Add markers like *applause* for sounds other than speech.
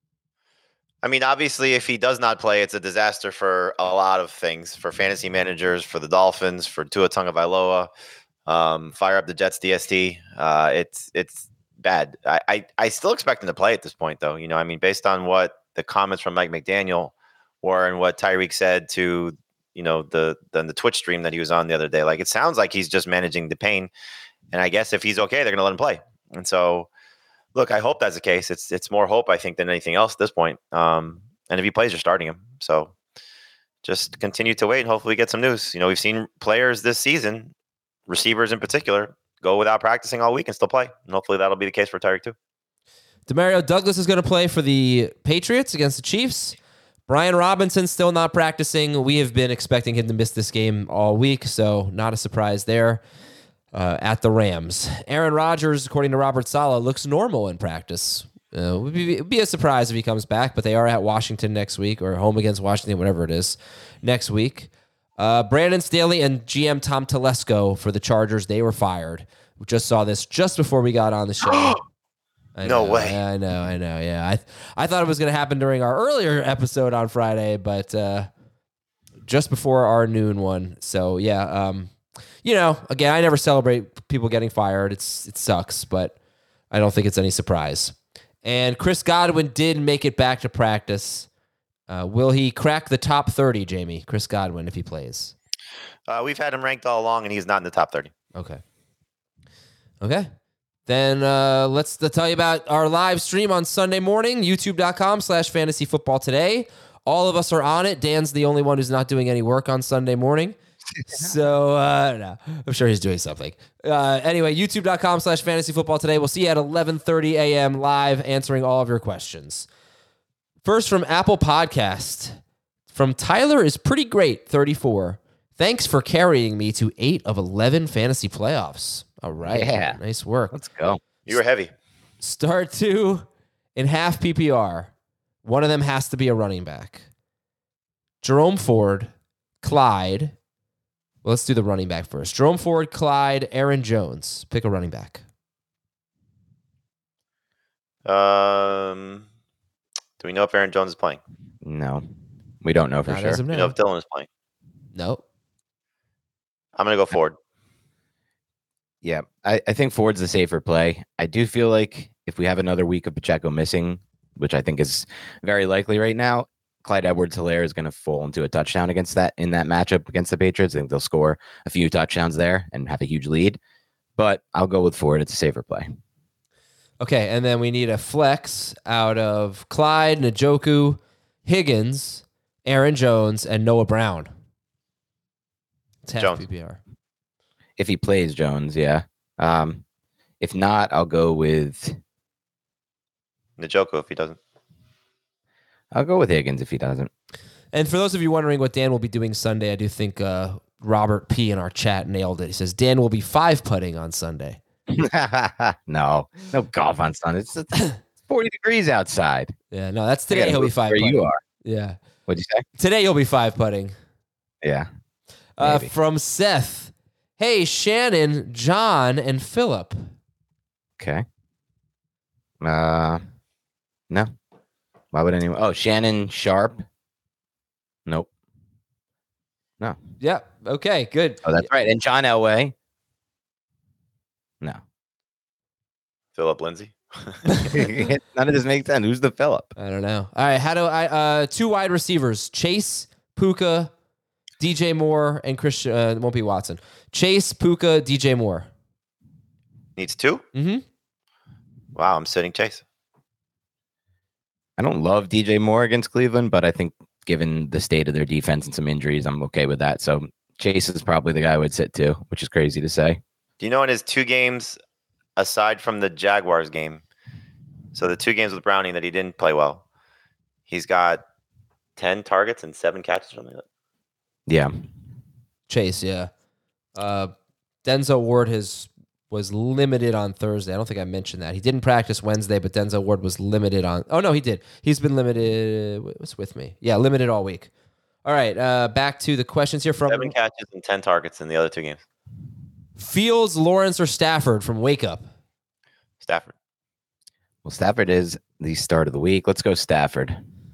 I mean, obviously, if he does not play, it's a disaster for a lot of things for fantasy managers, for the Dolphins, for Tua Tungavailoa. Um, fire up the Jets DST. Uh, it's it's bad. I, I I still expect him to play at this point, though. You know, I mean, based on what the comments from Mike McDaniel were and what Tyreek said to you know the the, the Twitch stream that he was on the other day, like it sounds like he's just managing the pain. And I guess if he's okay, they're gonna let him play. And so look, I hope that's the case. It's it's more hope I think than anything else at this point. Um, and if he plays, you're starting him. So just continue to wait and hopefully get some news. You know, we've seen players this season, receivers in particular, go without practicing all week and still play. And hopefully that'll be the case for Tyreek too. Demario Douglas is going to play for the Patriots against the Chiefs. Brian Robinson still not practicing. We have been expecting him to miss this game all week, so not a surprise there. Uh, at the Rams, Aaron Rodgers, according to Robert Sala, looks normal in practice. Uh, it would be, it'd be a surprise if he comes back, but they are at Washington next week or home against Washington, whatever it is, next week. Uh, Brandon Staley and GM Tom Telesco for the Chargers, they were fired. We just saw this just before we got on the *gasps* show. I No know, way. yeah, I know. I know. Yeah. I I thought it was going to happen during our earlier episode on Friday, but uh, just before our noon one. So yeah. Um, you know, again, I never celebrate people getting fired. It's it sucks, but I don't think it's any surprise. And Chris Godwin did make it back to practice. Uh, will he crack the top 30, Jamie? Chris Godwin, if he plays. Uh, we've had him ranked all along, and he's not in the top 30. Okay. Okay. Then uh, let's to tell you about our live stream on Sunday morning, youtube.com slash fantasy football today. All of us are on it. Dan's the only one who's not doing any work on Sunday morning. So, uh, no, I'm sure he's doing something. Uh, anyway, youtube.com slash fantasy football today. We'll see you at 11.30 a.m. live answering all of your questions. First from Apple Podcast, from Tyler is pretty great, 34. Thanks for carrying me to eight of 11 fantasy playoffs. All right. Yeah. Nice work. Let's go. You were heavy. Start two in half PPR. One of them has to be a running back. Jerome Ford, Clyde. Well, let's do the running back first. Jerome Ford, Clyde, Aaron Jones. Pick a running back. Um, do we know if Aaron Jones is playing? Do No, we don't know for Not sure. as of we know now. if Dylan is playing? Nope. I'm going to go Ford. Yeah, I, I think Ford's the safer play. I do feel like if we have another week of Pacheco missing, which I think is very likely right now, Clyde Edwards Hilaire is going to fall into a touchdown against that in that matchup against the Patriots. I think they'll score a few touchdowns there and have a huge lead. But I'll go with Ford. It's a safer play. Okay, and then we need a flex out of Clyde, Najoku, Higgins, Aaron Jones, and Noah Brown. It's half Jones. PPR. If he plays Jones, yeah. Um, if not, I'll go with Njoku, if he doesn't. I'll go with Higgins if he doesn't. *laughs* And for those of you wondering what Dan will be doing Sunday, I do think uh, Robert P in our chat nailed it. He says Dan will be five putting on Sunday. no, no golf on Sunday. *coughs* It's, it's 40 degrees outside. Yeah, no, that's I today gotta he'll be move five. Where putting. you are. Yeah, What'd you say? today he'll be five putting. Yeah. Uh, Maybe. from Seth, hey Shannon, John, and Philip. Okay. Uh, no. Why would anyone? Oh, Shannon Sharp. Nope. Yep. Okay. Good. Oh, that's right. And John Elway. No. *laughs* Philip Lindsay. None of this makes sense. Who's the Phillip? I don't know. All right. How do I? Uh, two wide receivers: Chase Puka, DJ Moore, and Christian. Uh, it won't be Watson. Chase Puka, DJ Moore. Needs two? Mm-hmm. Wow, I'm sitting Chase. I don't love DJ Moore against Cleveland, but I think given the state of their defense and some injuries, I'm okay with that. So Chase is probably the guy I would sit to, which is crazy to say. Do you know in his two games, aside from the Jaguars game, so the two games with Browning that he didn't play well, he's got 10 targets and seven catches from it. Yeah. Chase, yeah. Uh, Denzel Ward has was limited on Thursday. I don't think I mentioned that. He didn't practice Wednesday, but Denzel Ward was limited on. Oh no, he did. He's been limited. What's with me? Yeah, limited all week. All right, uh, back to the questions here from Seven catches and 10 targets in the other two games. Fields, Lawrence, or Stafford from Wake Up. Stafford. Well, Stafford is the start of the week. Let's go Stafford.